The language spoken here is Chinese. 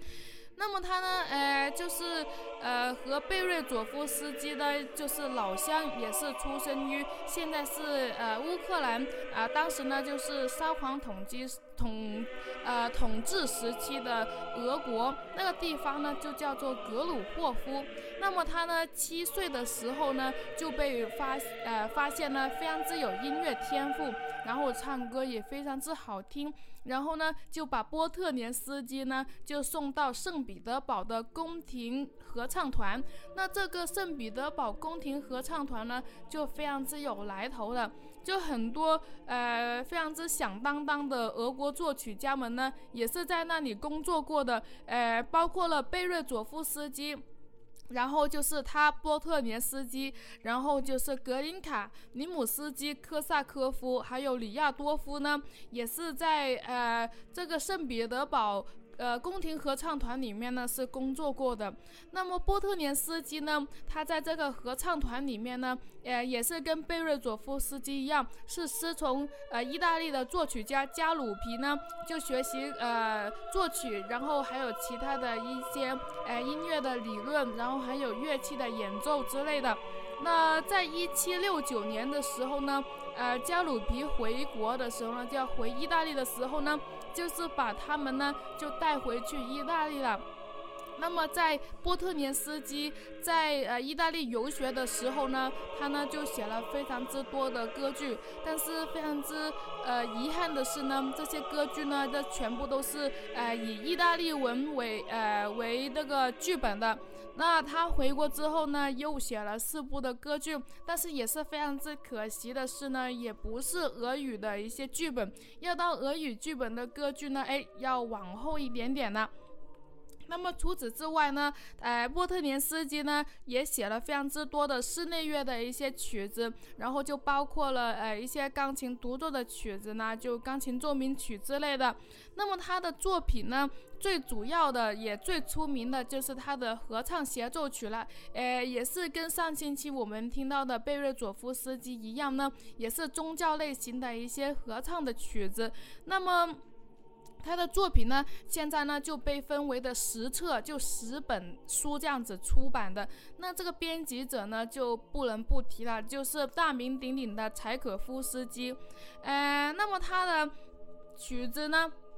他呢，呃，就是，呃，和贝瑞佐夫斯基的，就是老乡，也是出生于现在是呃乌克兰啊，当时呢就是沙皇统治统，呃统治时期的俄国那个地方呢就叫做格鲁霍夫。那么他呢七岁的时候呢就被发呃发现呢非常之有音乐天赋，然后唱歌也非常之好听。然后呢，就把波特连斯基呢就送到圣彼得堡的宫廷合唱团。那这个圣彼得堡宫廷合唱团呢，就非常之有来头的，就很多呃非常之响当当的俄国作曲家们呢，也是在那里工作过的，呃，包括了贝瑞佐夫斯基。然后就是他波特连斯基，然后就是格林卡、尼姆斯基、科萨科夫，还有里亚多夫呢，也是在呃这个圣彼得堡。呃，宫廷合唱团里面呢是工作过的。那么波特连斯基呢，他在这个合唱团里面呢，呃，也是跟贝瑞佐夫斯基一样，是师从呃意大利的作曲家加鲁皮呢，就学习呃作曲，然后还有其他的一些呃音乐的理论，然后还有乐器的演奏之类的。那在一七六九年的时候呢，呃，加鲁皮回国的时候呢，就要回意大利的时候呢。就是把他们呢就带回去意大利了。那么在波特年斯基在呃意大利游学的时候呢，他呢就写了非常之多的歌剧。但是非常之呃遗憾的是呢，这些歌剧呢，这全部都是呃以意大利文为呃为那个剧本的。那他回国之后呢，又写了四部的歌剧，但是也是非常之可惜的是呢，也不是俄语的一些剧本。要到俄语剧本的歌剧呢，哎，要往后一点点呢。那么除此之外呢，呃，波特连斯基呢也写了非常之多的室内乐的一些曲子，然后就包括了呃一些钢琴独奏的曲子呢，就钢琴奏鸣曲之类的。那么他的作品呢，最主要的也最出名的就是他的合唱协奏曲了，呃，也是跟上星期我们听到的贝瑞佐夫斯基一样呢，也是宗教类型的一些合唱的曲子。那么。他的作品呢，现在呢就被分为的十册，就十本书这样子出版的。那这个编辑者呢，就不能不提了，就是大名鼎鼎的柴可夫斯基。呃，那么他的曲子呢？